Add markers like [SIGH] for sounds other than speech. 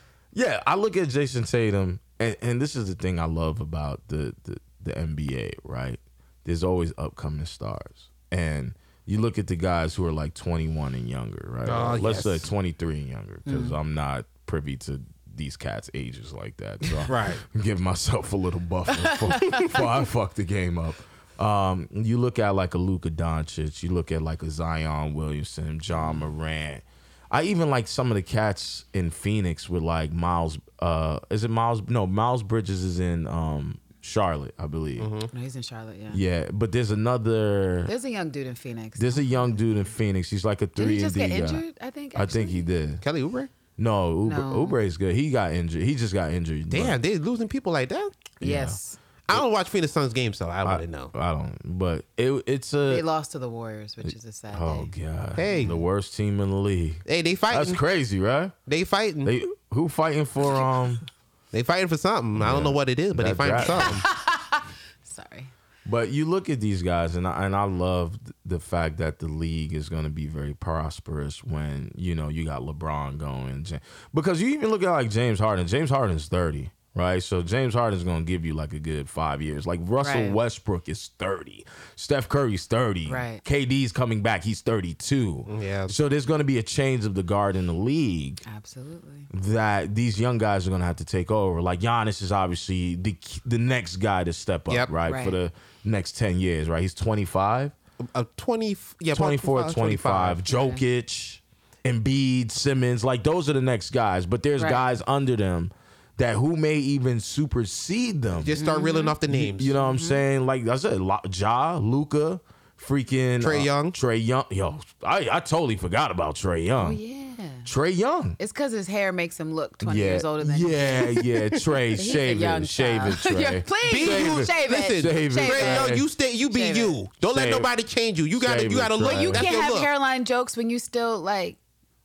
Yeah, I look at Jason Tatum, and, and this is the thing I love about the, the the NBA. Right, there's always upcoming stars, and you look at the guys who are like 21 and younger. Right, Oh, let's yes. say 23 and younger, because Mm. I'm not privy to these cats' [LAUGHS] ages like that. So [LAUGHS] Right. give myself a little buffer for, for I fuck the game up. Um, you look at like a Luka Doncic, you look at like a Zion Williamson, Mm. John Morant. I even like some of the cats in Phoenix with like Miles. Uh, is it Miles? No, Miles Bridges is in um Charlotte, I believe. No, he's in Charlotte. Yeah. Yeah, but there's another. There's a young dude in Phoenix. There's a young dude in Phoenix. He's like a three Did he and just D get guy. injured? I think. I think he did. Kelly Oubre. No, Uber, No. Uber is good. He got injured. He just got injured. but- Damn, they losing people like that. he. Yes. I don't watch Phoenix Suns games, so I wouldn't know. I don't. But it, it's a. They lost to the Warriors, which is a sad oh day. god. Hey. the worst team in the league. Hey, they fighting. That's crazy, right? They fighting. They, They who fighting for um. fighting for something. I don't know what it is, but they That- fighting for that- something. Sorry. But you look at these guys, and I, and I love th- the fact that the league is going to be very prosperous when you know you got LeBron going, Ja- because you even look at like James Harden. James Harden's thirty, right? So James Harden's going to give you like a good five years. Like Russell Right. Westbrook is thirty, Steph Curry's thirty, Right. KD's coming back, he's thirty-two. Yeah. So there's going to be a change of the guard in the league Absolutely. that these young guys are going to have to take over. Like Giannis is obviously the the next guy to step up, Yep. right, for Right. the next 10 years, right? He's 25, A twenty. Yeah, about 24, 25. Jokic, Embiid, Simmons, like those are the next guys, but there's Right. guys under them that who may even supersede them. Just start reeling off the names. you know what I'm saying? Like I said, Lo- Ja, Luca, freaking Trae Young. Trey Young. Yo, I, I totally forgot about Trey Young. Oh yeah. Trey Young. It's because his hair makes him look 20 years older than he yeah, [LAUGHS] yeah. Trey, He's a shave young it, shave it, child. [LAUGHS] Yeah, Trey. Please, Be shave who- it. Shave it. listen, Shave it. Trey Shave Young, you stay. You be Shave you. Don't let Shave it. nobody change you. You got. to Shave You it, got to look. Trey. You You That's can't your have look. hairline jokes when you still like